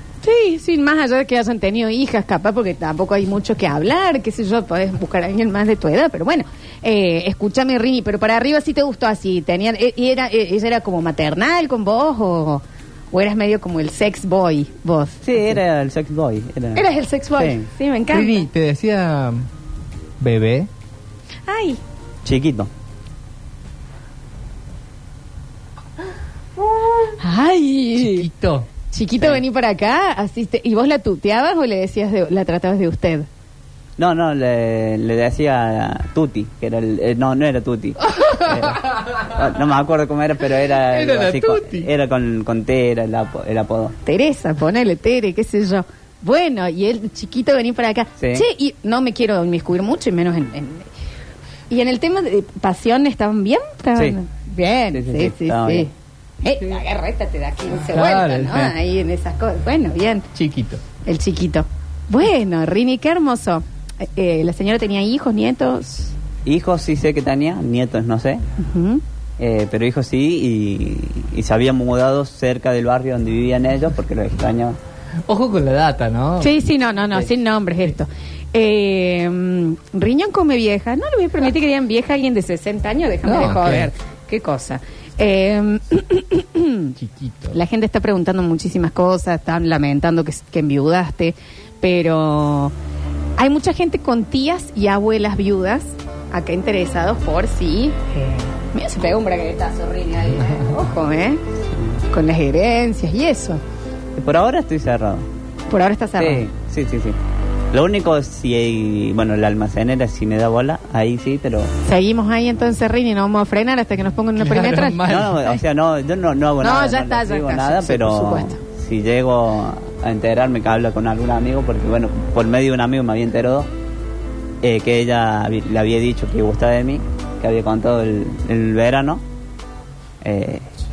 Sí, sí, más allá de que hayan tenido hijas, capaz, porque tampoco hay mucho que hablar, qué sé yo, podés buscar a alguien más de tu edad, pero bueno, eh, escúchame, Rini, pero para arriba sí te gustó así, tenían, eh, y era, eh, ella era como maternal con vos, o, o eras medio como el sex boy, vos. Sí, era el sex boy. Era... Eras el sex boy, sí, Sí. me encanta. Rini, te decía mm, bebé. Ay, Chiquito. ay, Chiquito. chiquito, vení para acá, así, te- y vos la tuteabas o le decías, de- la tratabas de usted. No, no, le, le decía Tuti, que era el, eh, no, no era Tuti. Era- no me acuerdo cómo era, pero era Era algo la con- Tuti. era con, con T, era el, apo- el apodo. Teresa, ponele Tere, qué sé yo. Bueno, y el chiquito venir para acá. Sí. Che, y no me quiero inmiscuir mucho y menos en... en- y en el tema de pasión, ¿estaban bien? ¿Estaban Sí. Bien, sí, sí, sí. estaban bien. Eh, agarreta te da 15 Claro, vueltas, ¿no? sí. Ahí en esas cosas. Bueno, bien, Chiquito. el chiquito. Bueno, Rini, qué hermoso. Eh, eh, la señora tenía hijos, nietos. Hijos sí sé que tenía, nietos no sé, Ujú. eh, pero hijos sí, y, y se habían mudado cerca del barrio donde vivían ellos porque los extrañaba. Ojo con la data, ¿no? Sí, sí, no, no, no, sin nombres esto. Eh, mm, riñón come vieja. No le voy a permitir que digan vieja a alguien de 60 años, déjame No, de joder. ok. Qué cosa. Eh, Chiquito. la gente está preguntando muchísimas cosas, están lamentando que, que enviudaste, pero hay mucha gente con tías y abuelas viudas acá interesados por si... eh, mira, se pega un braguetazo, Rini, ahí, eh. Ojo, ¿eh? Con las herencias y eso. Por ahora estoy cerrado. Por ahora está cerrado. Sí, sí, sí, sí. Lo único, si hay, bueno, la almacenera si me da bola, ahí sí, pero... Seguimos ahí entonces, Rini, no vamos a frenar hasta que nos pongan una Claro, perimetral. ma- No, no, o sea, no, yo no, no hago No, nada. ya está, les ya digo está, nada, sí, sí, por pero supuesto. si llego a enterarme que habla con algún amigo, porque bueno, por medio de un amigo me había enterado eh, que ella habi- le había dicho que gustaba de mí, que había contado el, el verano. Eh,